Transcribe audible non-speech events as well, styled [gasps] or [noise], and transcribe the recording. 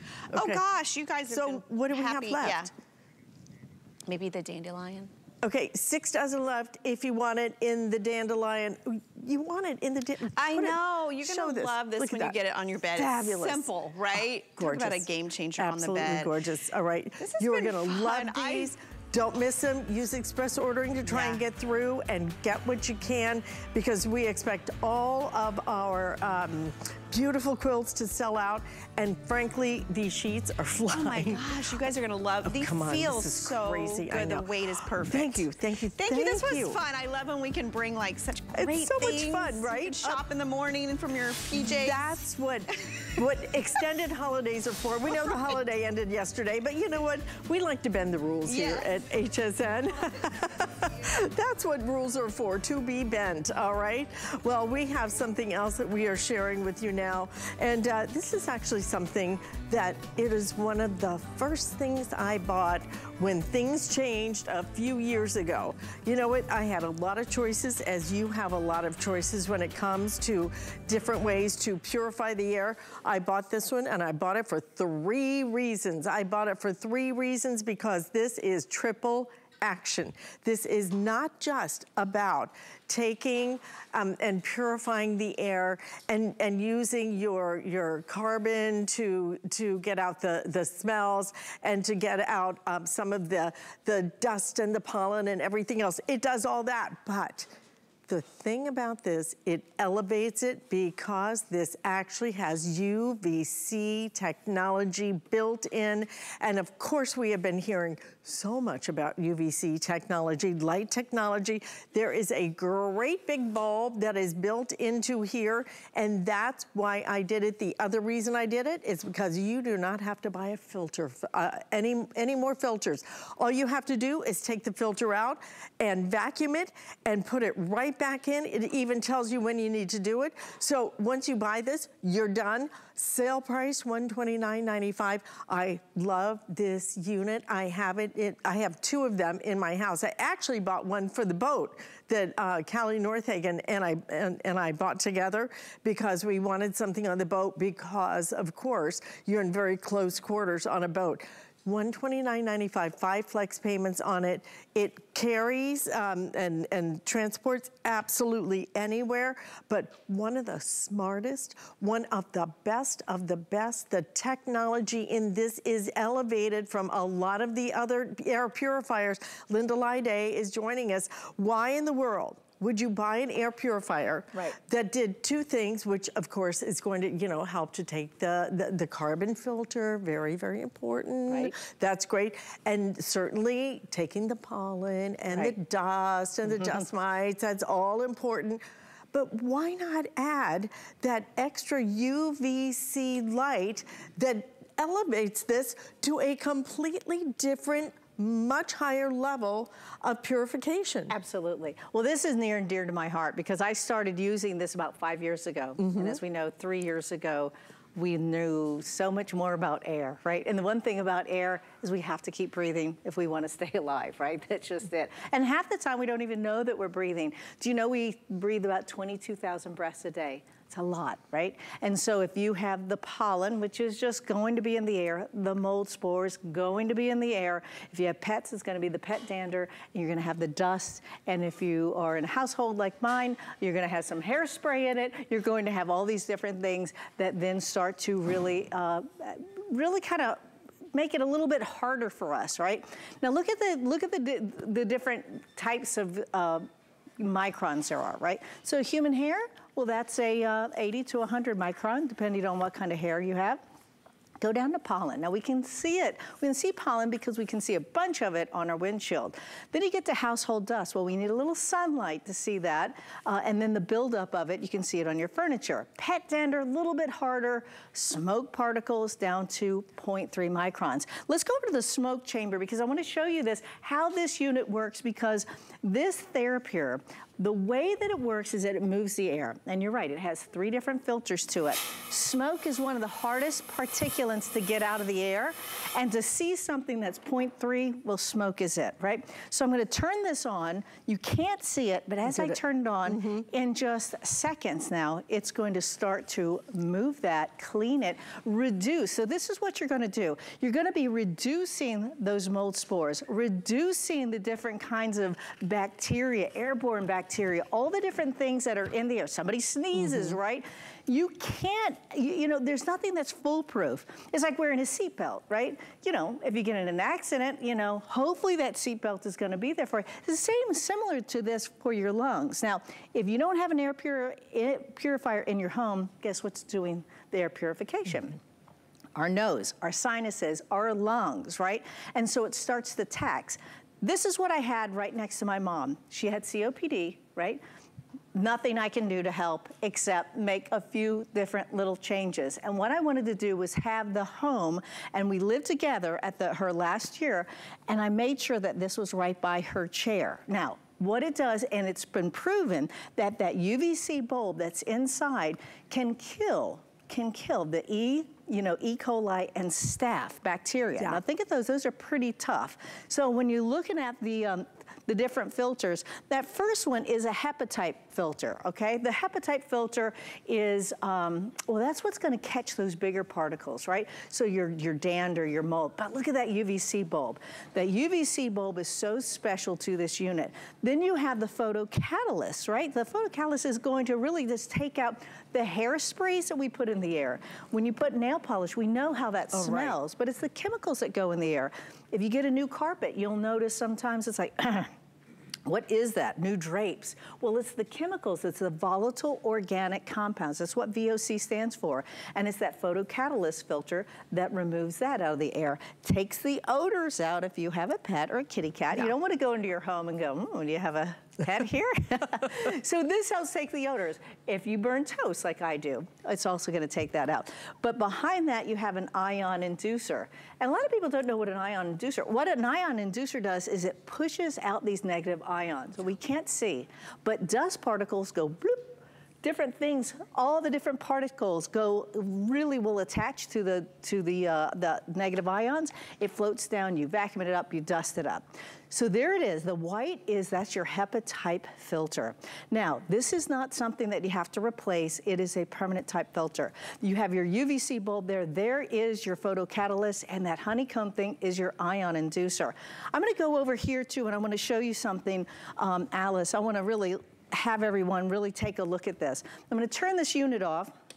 Oh, okay. Oh gosh, you guys. So what do we happy. have left? Yeah. Maybe the dandelion. Okay, six dozen left if you want it in the dandelion. you want it in the. I know it, you're gonna love this Look when you get it on your bed. Fabulous. It's simple, right? Oh, gorgeous. [gasps] Talk about a game changer Absolutely on the bed. Absolutely gorgeous. All right, you are gonna fun. love these. I, don't miss them. Use express ordering to try yeah. and get through and get what you can because we expect all of our um, beautiful quilts to sell out. And frankly, these sheets are flying. Oh my gosh, you guys are gonna love. Oh, these come on, feel this is so crazy. good. The weight is perfect. Thank you, thank you, thank, thank you. This was you. fun. I love when we can bring like such great It's so things. much fun, right? You can shop uh, in the morning and from your PJs. That's what [laughs] what extended holidays are for. We know the holiday ended yesterday, but you know what? We like to bend the rules yes. here at HSN. [laughs] That's what rules are for, to be bent, all right? Well, we have something else that we are sharing with you now, and uh, this is actually something that it is one of the first things I bought when things changed a few years ago. You know what? I had a lot of choices, as you have a lot of choices when it comes to different ways to purify the air. I bought this one, and I bought it for three reasons. I bought it for three reasons because this is triple action. This is not just about taking um, and purifying the air and, and using your, your carbon to, to get out the, the smells and to get out um, some of the, the dust and the pollen and everything else. It does all that, but the thing about this, it elevates it because this actually has UVC technology built in. And of course, we have been hearing so much about UVC technology, light technology. There is a great big bulb that is built into here, and that's why I did it. The other reason I did it is because you do not have to buy a filter, uh, any, any more filters. All you have to do is take the filter out and vacuum it and put it right back in. It even tells you when you need to do it. So once you buy this, you're done. Sale price, $129.95. I love this unit. I have it, it, I have two of them in my house. I actually bought one for the boat that uh, Callie Northagen and I, and, and I bought together because we wanted something on the boat because, of course, you're in very close quarters on a boat. $129.95, five flex payments on it. It carries um, and, and transports absolutely anywhere, but one of the smartest, one of the best of the best. The technology in this is elevated from a lot of the other air purifiers. Linda Lyde is joining us. Why in the world would you buy an air purifier right. that did two things, which of course is going to, you know, help to take the, the, the carbon filter, very, very important. Right. That's great. And certainly taking the pollen and right. the dust and the mm -hmm. dust mites, that's all important. But why not add that extra UVC light that elevates this to a completely different much higher level of purification. Absolutely. Well, this is near and dear to my heart because I started using this about five years ago. Mm -hmm. And as we know, three years ago, we knew so much more about air, right? And the one thing about air is we have to keep breathing if we want to [laughs] stay alive, right? That's just it. And half the time we don't even know that we're breathing. Do you know we breathe about 22,000 breaths a day? It's a lot, right? And so if you have the pollen, which is just going to be in the air, the mold spores going to be in the air. If you have pets, it's gonna be the pet dander, and you're gonna have the dust. And if you are in a household like mine, you're gonna have some hairspray in it. You're going to have all these different things that then start to really, uh, really kind of make it a little bit harder for us, right? Now look at the look at the the different types of uh, microns there are, right? So human hair, well, that's a uh, 80 to 100 micron, depending on what kind of hair you have go down to pollen. Now we can see it. We can see pollen because we can see a bunch of it on our windshield. Then you get to household dust. Well, we need a little sunlight to see that. Uh, and then the buildup of it, you can see it on your furniture. Pet dander, a little bit harder. Smoke particles down to 0.3 microns. Let's go over to the smoke chamber because I want to show you this, how this unit works because this TheraPure the way that it works is that it moves the air. And you're right, it has three different filters to it. Smoke is one of the hardest particulates to get out of the air. And to see something that's 0.3, well, smoke is it, right? So I'm gonna turn this on. You can't see it, but as I it. turn it on, mm -hmm. in just seconds now, it's going to start to move that, clean it, reduce. So this is what you're gonna do. You're gonna be reducing those mold spores, reducing the different kinds of bacteria, airborne bacteria, bacteria, all the different things that are in the air. Somebody sneezes, mm -hmm. right? You can't, you, you, know, there's nothing that's foolproof. It's like wearing a seatbelt, right? You know, if you get in an accident, you know, hopefully that seatbelt is gonna be there for you. It's the same, similar to this for your lungs. Now, if you don't have an air pur purifier in your home, guess what's doing the air purification? Mm -hmm our nose, our sinuses, our lungs, right? And so it starts the tax. This is what I had right next to my mom. She had COPD, right? nothing I can do to help except make a few different little changes. And what I wanted to do was have the home, and we lived together at the, her last year, and I made sure that this was right by her chair. Now, what it does, and it's been proven that that UVC bulb that's inside can kill, can kill the E you know, E. coli and staph bacteria. Yeah. Now think of those, those are pretty tough. So when you're looking at the, um, the different filters. That first one is a HEPA type filter, okay? The HEPA type filter is, um, well, that's what's gonna catch those bigger particles, right? So your, your dander, your mold. But look at that UVC bulb. That UVC bulb is so special to this unit. Then you have the photocatalyst, right? The photocatalyst is going to really just take out the hairsprays that we put in the air. When you put nail polish, we know how that oh, smells, right. but it's the chemicals that go in the air. If you get a new carpet, you'll notice sometimes it's like, [clears throat] What is that? New drapes. Well, it's the chemicals. It's the volatile organic compounds. That's what VOC stands for. And it's that photocatalyst filter that removes that out of the air. Takes the odors out if you have a pet or a kitty cat. Yeah. You don't want to go into your home and go, hmm, do you have a pet here? [laughs] so this helps take the odors. If you burn toast like I do, it's also gonna take that out. But behind that, you have an ion inducer. And a lot of people don't know what an ion inducer, what an ion inducer does is it pushes out these negative ions. We can't see, but dust particles go bloop, different things, all the different particles go, really will attach to the, to the, uh, the negative ions. It floats down, you vacuum it up, you dust it up. So there it is. The white is, that's your HEPA type filter. Now, this is not something that you have to replace. It is a permanent type filter. You have your UVC bulb there. There is your photocatalyst, and that honeycomb thing is your ion inducer. I'm gonna go over here too, and I wanna show you something, um, Alice. I wanna really have everyone really take a look at this. I'm gonna turn this unit off.